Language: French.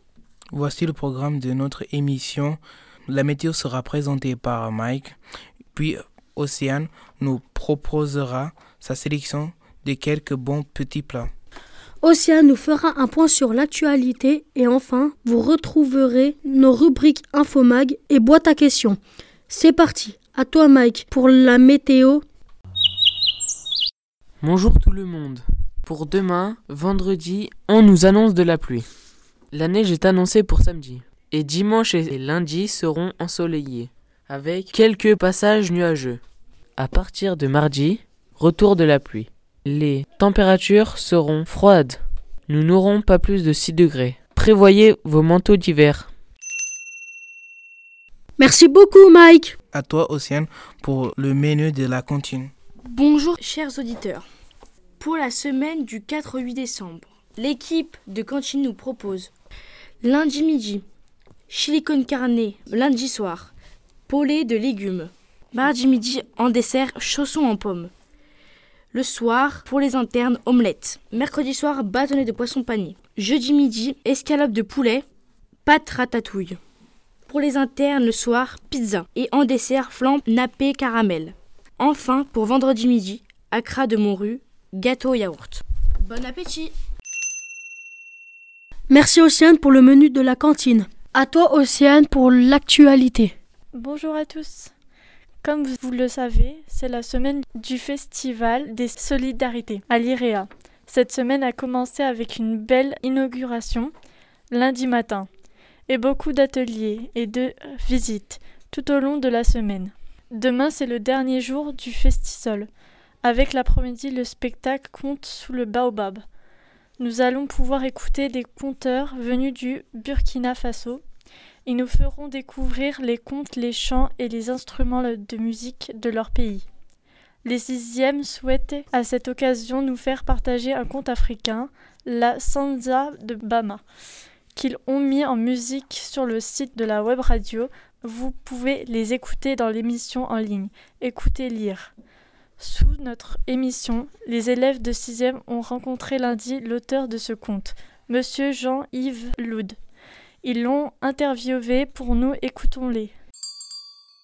Voici le programme de notre émission. La météo sera présentée par Mike, puis Océane nous proposera sa sélection de quelques bons petits plats. Océane nous fera un point sur l'actualité et enfin, vous retrouverez nos rubriques Infomag et boîte à questions. C'est parti, à toi Mike pour la météo. Bonjour tout le monde. Pour demain, vendredi, on nous annonce de la pluie. La neige est annoncée pour samedi. Et dimanche et lundi seront ensoleillés, avec quelques passages nuageux. À partir de mardi, retour de la pluie. Les températures seront froides. Nous n'aurons pas plus de 6 degrés. Prévoyez vos manteaux d'hiver. Merci beaucoup Mike. À toi, Océane, pour le menu de la cantine. Bonjour chers auditeurs. Pour la semaine du 4-8 décembre, l'équipe de cantine nous propose lundi midi, chili con carne, lundi soir, polé de légumes, mardi midi en dessert, chaussons en pommes. Le soir, pour les internes, omelette. Mercredi soir, bâtonnet de poisson pané. Jeudi midi, escalope de poulet, pâte ratatouille. Pour les internes, le soir, pizza. Et en dessert, flambe nappé caramel. Enfin, pour vendredi midi, acra de morue, gâteau yaourt. Bon appétit Merci Océane pour le menu de la cantine. À toi Océane pour l'actualité. Bonjour à tous. Comme vous le savez, c'est la semaine du Festival des Solidarités à l'IREA. Cette semaine a commencé avec une belle inauguration lundi matin et beaucoup d'ateliers et de visites tout au long de la semaine. Demain, c'est le dernier jour du Festisol. Avec l'après-midi, le spectacle compte sous le baobab. Nous allons pouvoir écouter des conteurs venus du Burkina Faso ils nous feront découvrir les contes, les chants et les instruments de musique de leur pays. Les sixièmes souhaitent à cette occasion nous faire partager un conte africain, la Sanza de Bama, qu'ils ont mis en musique sur le site de la web radio. Vous pouvez les écouter dans l'émission en ligne. Écoutez lire. Sous notre émission, les élèves de sixième ont rencontré lundi l'auteur de ce conte, Monsieur Jean-Yves Loud. Ils l'ont interviewé pour nous, écoutons-les.